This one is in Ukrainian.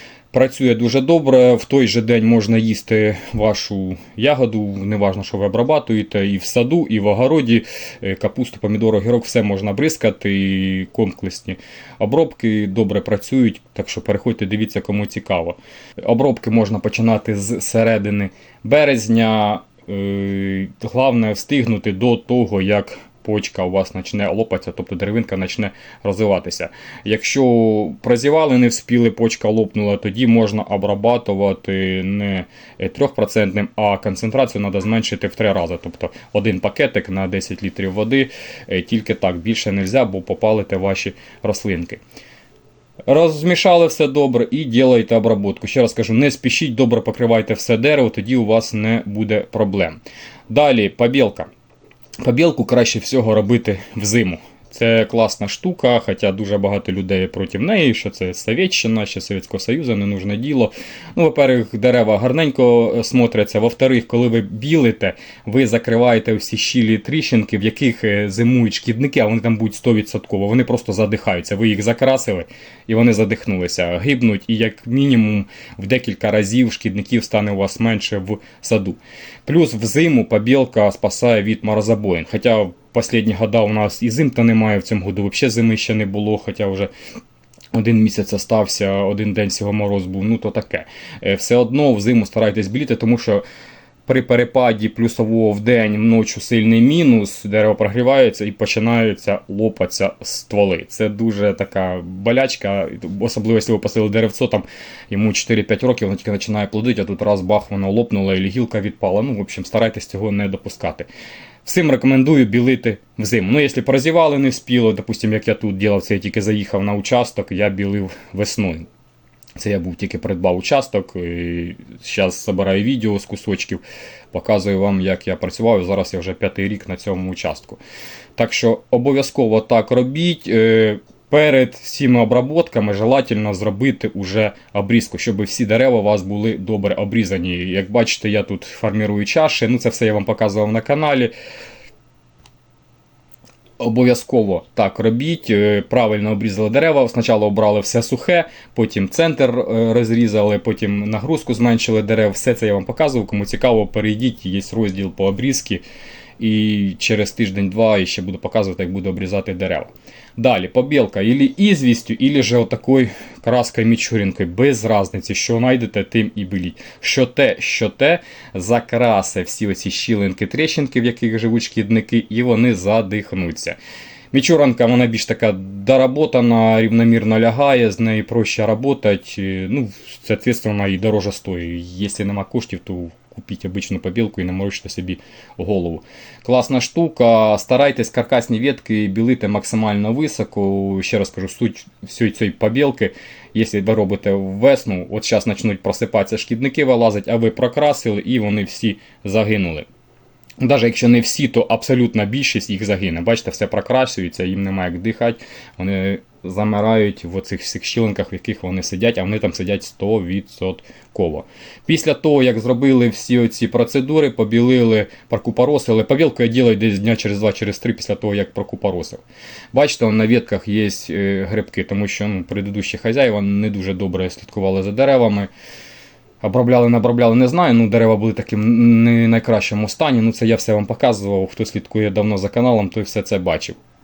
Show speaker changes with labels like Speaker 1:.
Speaker 1: Працює дуже добре. В той же день можна їсти вашу ягоду, неважно, що ви обрабатуєте, і в саду, і в огороді. Е, капусту, помідору, гірок, все можна бризкати. і Комплексні обробки добре працюють, так що переходьте, дивіться, кому цікаво. Обробки можна починати з середини березня. Е, головне встигнути до того, як почка у вас почне лопатися, тобто деревинка почне розвиватися. Якщо прозівали, не вспіли, почка лопнула, тоді можна обрабатувати не 3%, а концентрацію треба зменшити в 3 рази. Тобто один пакетик на 10 літрів води, е, тільки так більше не можна, бо попалите ваші рослинки. Розмішали все добре і ділайте обробку. Ще раз кажу, не спішіть, добре покривайте все дерево, тоді у вас не буде проблем. Далі побілка. Побілку краще всього робити взиму. Це класна штука, хоча дуже багато людей проти неї, що це Совєтщина, ще Совєтського Союзу, не нужне діло. Ну, Во-первых, дерева гарненько е, смотряться. Во-вторых, коли ви білите, ви закриваєте всі щілі тріщинки, в яких е, зимують шкідники, а вони там будуть 100%. Вони просто задихаються. Ви їх закрасили і вони задихнулися, гибнуть, і як мінімум в декілька разів шкідників стане у вас менше в саду. Плюс взиму побілка спасає від морозобоїн. Хоча Последні года у нас і зим-то немає в цьому году, взагалі зими ще не було, хоча вже один місяць остався, один день цього мороз був, ну то таке. Е, все одно взиму старайтесь біліти, тому що при перепаді плюсового в день вночі сильний мінус, дерево прогрівається і починаються лопатися стволи. Це дуже така болячка, особливо якщо ви посили деревцо, там йому 4-5 років, воно тільки починає плодити, а тут раз бах, воно лопнуло і гілка відпала. Ну, в общем, старайтесь цього не допускати. Всім рекомендую білити взиму. Ну, якщо прозівали не вспіло, допустим, як я тут ділав, це я тільки заїхав на участок, я білив весною. Це я був тільки придбав участок. і Зараз збираю відео з кусочків, показую вам, як я працював. Зараз я вже п'ятий рік на цьому участку. Так що обов'язково так робіть. Е, перед всіма обработками желательно зробити уже обрізку, щоб всі дерева у вас були добре обрізані. Як бачите, я тут формірую чаші. Ну, Це все я вам показував на каналі. Обов'язково так робіть. Е, Правильно обрізали дерева. Спочатку обрали все сухе, потім центр е, розрізали, потім нагрузку зменшили дерев. Все це я вам показував. Кому цікаво, перейдіть, є розділ по обрізки. І через тиждень-два я ще буду показувати, як буду обрізати дерева. Далі, побілка, ілі ізвістю, ілі же отакою краскою мічурінкою, без різниці, що знайдете, тим і біліть. Що те, що те, закрасе всі оці щілинки, трещинки, в яких живуть шкідники, і вони задихнуться. Мічуранка вона більш така доработана, рівномірно лягає, з нею проще працювати. Ну, соответственно, і дороже стоїть. Якщо нема коштів, то купіть обичну побілку і не собі голову. Класна штука. Старайтесь каркасні ветки білити максимально високо. Ще раз кажу, суть всієї цієї побілки. Якщо ви робите весну, от зараз почнуть просипатися шкідники вилазить, а ви прокрасили і вони всі загинули. Навіть якщо не всі, то абсолютна більшість їх загине. Бачите, все прокрашується, їм немає як дихати. Вони замирають в оцих всіх щілинках, в яких вони сидять, а вони там сидять 100%. Після того, як зробили всі оці процедури, побілили, прокупоросили, побілку я ділаю десь дня через 2-3 через після того, як прокупоросив. Бачите, на ветках є е, грибки, тому що ну, предыдущі хазяїва не дуже добре слідкували за деревами. Обробляли, не обробляли, не знаю. Ну, дерева були таким не найкращому стані. Ну, це я все вам показував. Хто слідкує давно за каналом, той все це бачив.